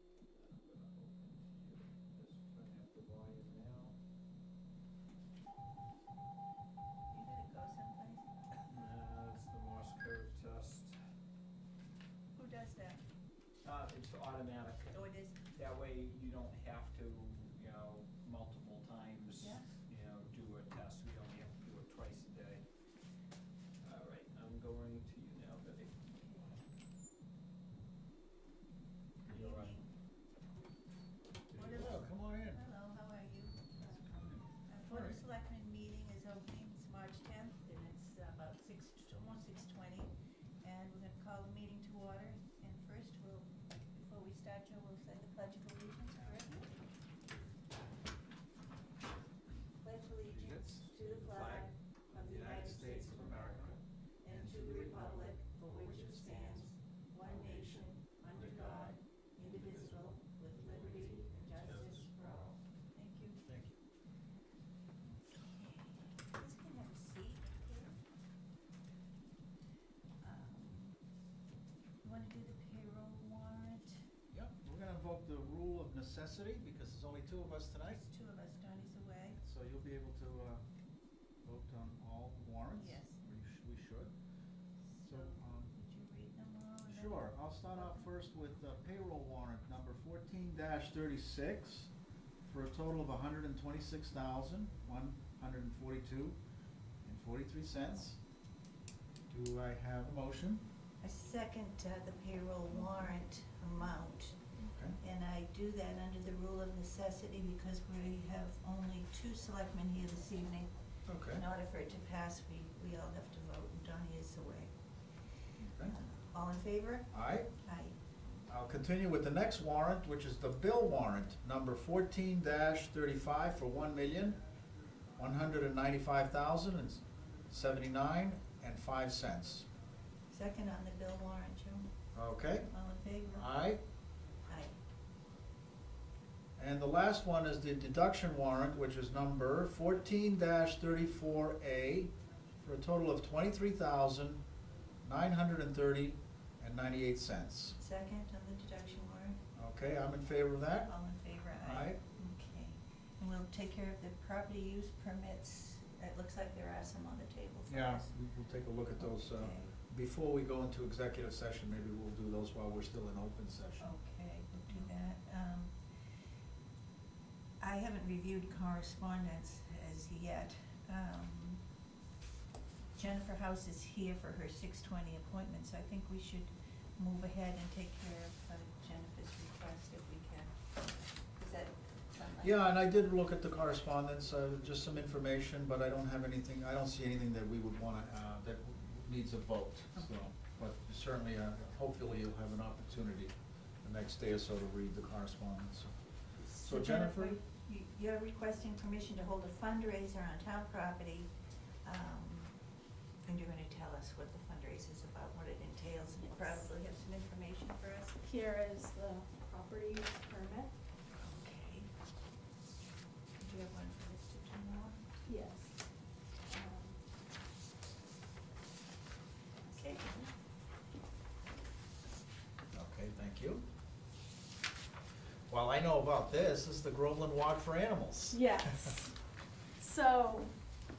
that? Uh, it's automatic. Oh, it is? That way you don't have to, you know, multiple times, Yeah. you know, do a test. We only have to do it twice a day. All right, I'm going to you now, Betty. You're right. What is- Well, come on in. Hello, how are you? Our Board of Selectmen meeting is opening, it's March tenth, and it's about six, almost six twenty. And we're gonna call the meeting to order, and first we'll, before we start, Joe, we'll say the pledge of allegiance, correct? Pledge allegiance to the flag of the United States of America and to the republic for which it stands, one nation, under God, indivisible, with liberty and justice for all. Thank you. Thank you. Please can have a seat. Um, You wanna do the payroll warrant? Yep, we're gonna invoke the rule of necessity because there's only two of us tonight, There's two of us, Donnie's away. so you'll be able to, uh, vote on all warrants. Yes. Or you should, we should. So, So, um, would you read them all? and then- Sure, I'll start off first with uh, payroll warrant number fourteen thirty-six for a total of hundred and twenty-six thousand, one hundred and forty-two and forty-three cents. Do I have a motion? I second uh, the payroll warrant amount, Okay. and I do that under the rule of necessity because we have only two selectmen here this evening. Okay. In order for it to pass, we, we all have to vote, and Donnie is away. Uh, Okay. All in favor? All right, Aye. I'll continue with the next warrant, which is the bill warrant, number fourteen thirty-five for one million, one hundred and ninety-five thousand and seventy-nine and five cents. Second on the bill warrant, Joe. Okay, All in favor? aye. Aye. And the last one is the deduction warrant, which is number fourteen thirty-four A, for a total of twenty-three thousand, nine hundred and thirty and ninety-eight cents. Second on the deduction warrant? Okay, I'm in favor of that. All in favor? Aye. Aye. Okay. And we'll take care of the property use permits. It looks like there are some on the table for Yeah, us. we- we'll take a look at those, uh, Okay. before we go into executive session, maybe we'll do those while we're still in open session. Okay, we'll do that. Um, I haven't reviewed correspondence as yet. Um, Jennifer House is here for her six twenty appointment, so I think we should move ahead and take care of uh, Jennifer's request if we can. Is that something? Yeah, and I did look at the correspondence, uh, just some information, but I don't have anything, I don't see anything that we would wanna, uh, that needs a vote, so. But certainly, uh, hopefully you'll have an opportunity the next day or so to read the correspondence. So Jennifer? you- You're requesting permission to hold a fundraiser on town property, um, and you're gonna tell us what the fundraiser's about, what it entails, and you Yes. probably have some information for us. Here is the property use permit. Okay. Do you have one for Mr. Demore? Yes. Um, Okay. Okay, thank you. Well, I know about this, this is the Groveland Walk for Animals. Yes. So,